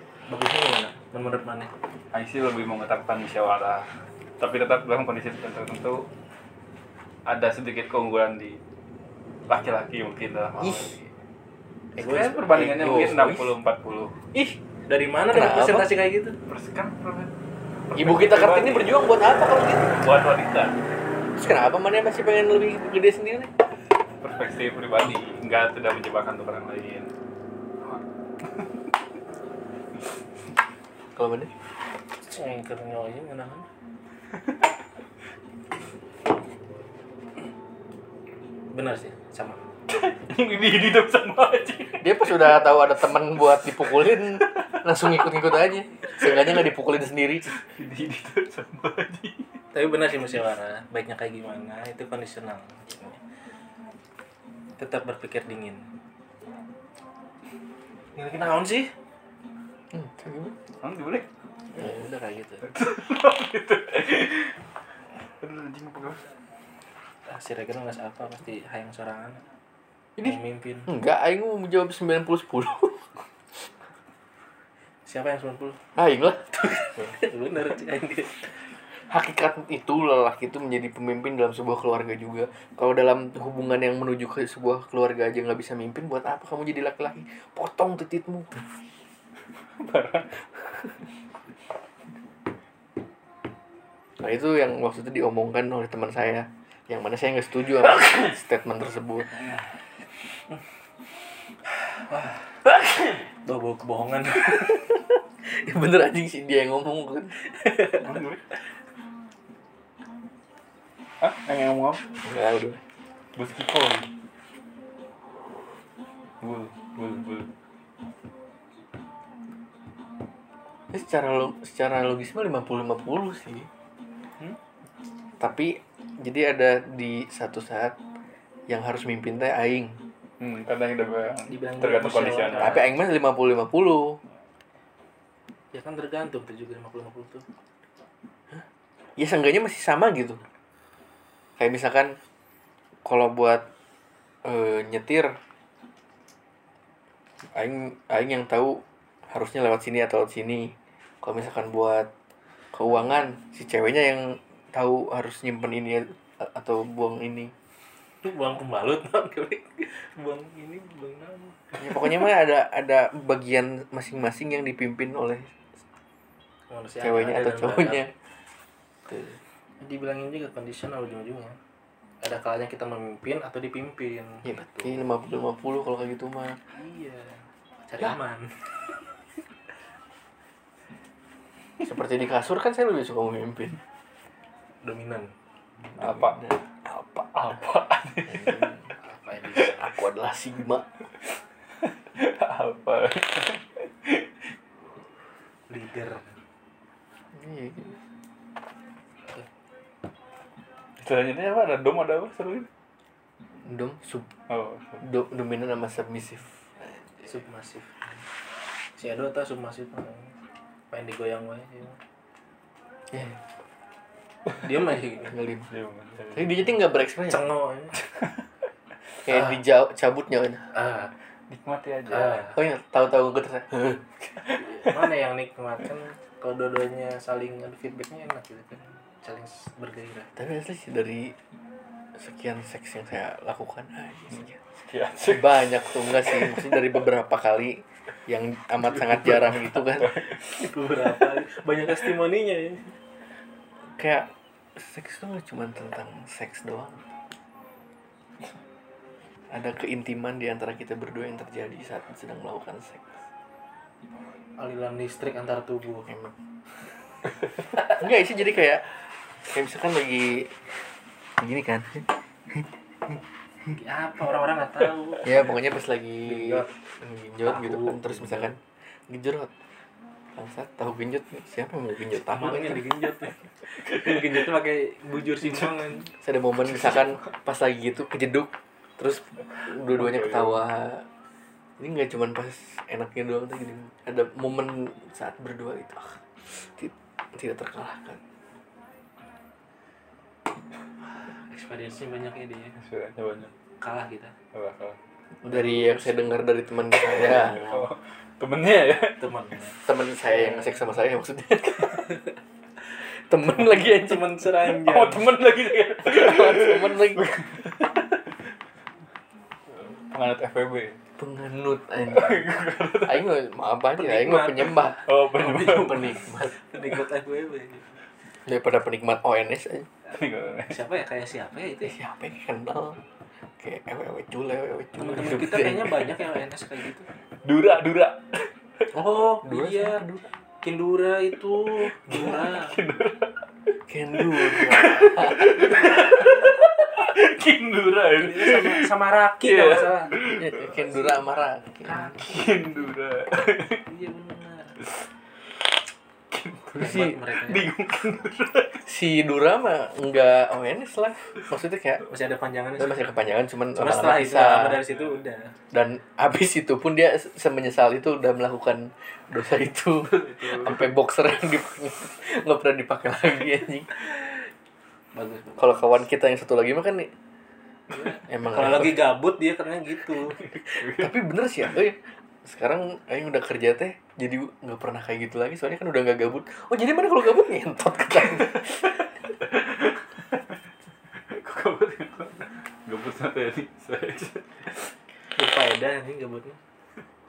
bagusnya gimana menurut mana Aing sih lebih mengutarakan musyawarah, tapi tetap dalam kondisi tertentu ada sedikit keunggulan di laki-laki mungkin dalam hal Ih. ini. Egois. Kan perbandingannya Egois. mungkin 60-40 ih dari mana Kenapa? dapat presentasi kayak gitu Terus kan per- ibu kita kartini berjuang buat apa kalau gitu buat wanita terus kenapa mana masih pengen lebih gede sendiri perspektif pribadi nggak tidak menjebakan untuk orang lain kalau mana cengkernya aja mana benar sih sama ini hidup sama aja dia pas udah tahu ada teman buat dipukulin langsung ngikut-ngikut aja seenggaknya nggak dipukulin sendiri ini hidup sama aja tapi benar sih musyawarah baiknya kayak gimana itu kondisional tetap berpikir dingin ini naon sih hmm, kayak gimana? Emang boleh? ya udah kayak gitu Aduh, anjing apa gua? ah, si Regan nggak apa pasti hayang sorangan Ini- memimpin enggak aing mau jawab 90 10 siapa yang 90? aing lah bener anjir. hakikat itu lelaki itu menjadi pemimpin dalam sebuah keluarga juga kalau dalam hubungan yang menuju ke sebuah keluarga aja nggak bisa mimpin buat apa kamu jadi laki-laki potong titikmu nah itu yang waktu itu diomongkan oleh teman saya yang mana saya nggak setuju sama statement tersebut Tuh bawa kebohongan ya bener anjing sih dia yang ngomong kan Emang boleh? Hah? Yang ngomong apa? nggak udah Bus kipon. Bul, bul, bul. Ini Eh, secara lo- secara logis mah 50-50 sih. Hmm? Tapi jadi ada di satu saat yang harus mimpin teh aing. Hmm, karena yang udah bilang Dibilang tergantung bermusyawarah. kondisi anda. Tapi aing mah 50-50. ya kan tergantung tuh juga 50 50 tuh Ya seenggaknya masih sama gitu. Kayak misalkan kalau buat eh, nyetir aing aing yang tahu harusnya lewat sini atau lewat sini. Kalau misalkan buat keuangan si ceweknya yang tahu harus nyimpen ini a- atau buang ini. lu buang pembalut non buang ini buang nama Ya, pokoknya mah ada ada bagian masing-masing yang dipimpin oleh Manusia ceweknya atau ada dan cowoknya. Tuh. ada. dibilangin juga kondisional ujung-ujungnya ada kalanya kita memimpin atau dipimpin Gitu. Ya berarti 50-50 kalau kayak gitu mah. iya cari Lah. aman Seperti di kasur kan saya lebih suka memimpin. dominan apa Nah, apa apa apa ini aku adalah sigma apa leader Iya. selanjutnya apa ada dom ada apa seru ini? dom sub oh do, dominan sama submisif submasif si Edo tuh submasif main digoyang wae sih. ya dia mah kayak gini. ngelim dia tapi dia jadi nggak bereksperimen ya? cengo ini. kayak Ah. dicabut nyawanya ah nikmati aja ah oh iya tahu-tahu gue terus mana yang nikmat kan kalau dua-duanya saling ada feedbacknya enak gitu kan saling s- bergairah tapi asli sih dari sekian seks yang saya lakukan aja sekian sekian sih banyak tuh enggak sih maksudnya dari beberapa kali yang amat sangat jarang gitu kan beberapa banyak testimoninya ya kayak seks tuh nggak cuma tentang seks doang ada keintiman di antara kita berdua yang terjadi saat sedang melakukan seks aliran listrik antar tubuh emang enggak sih jadi kayak kayak misalkan lagi begini kan apa orang-orang nggak tahu ya pokoknya pas lagi Genjot. genjot gitu Tahu. kan terus misalkan genjot bangsat tahu genjot siapa yang mau genjot tahu Kemarin yang kan digenjot ya. Yang digenjot tuh pakai bujur simpangan. Terus ada momen misalkan pas lagi gitu kejeduk terus dua-duanya ketawa ini nggak cuman pas enaknya doang tuh gini ada momen saat berdua itu ah, ti- tidak terkalahkan Experience-nya banyak ya dia. sekiannya banyak Kalah kita. Apa, apa. dari yang saya dengar dari teman saya Oh, temennya ya Teman. teman saya yang seks sama saya maksudnya temen lagi aja Ya, Teman seranja. oh temen lagi dia. temen lagi penganut FVB penganut anjing aing mah maaf aja aing mah penyembah oh benar penikmat Penikmat FWB. daripada penikmat ONS aja Siapa ya kayak siapa ya Eh, itu? ya? siapa yang kenal kayak ewe-ewe cule ewe-ewe cule Teman-teman Iya, kita kayaknya banyak yang NS kayak gitu. dura dura Oh, Dura iya. siapa? Dura. Kindura itu. Dura. kendura Iya, kindura ini Sama, sama Raki kalau nggak salah. Ya, kendura sama Raki kindura Iya benar. Terus si, Hebat mereka ya. bingung kindura si Dura mah enggak ONS lah maksudnya kayak Masih ada panjangannya. dia masih kepanjangan cuman Cuma lama-lama setelah itu bisa. lama dari situ udah. dan habis itu pun dia se- semenyesal itu udah melakukan dosa itu sampai boxer yang dipakai nggak pernah dipakai lagi anjing Bagus. kalau kawan kita yang satu lagi mah kan nih, emang Iya. Kalau lagi gabut dia karena gitu. tapi bener sih ya eh, sekarang Aing udah kerja teh jadi nggak pernah kayak gitu lagi soalnya kan udah nggak gabut oh jadi mana kalau gabut ngentot kata kok kabur itu gabut santai ya, ini saya berfaedah ini gabutnya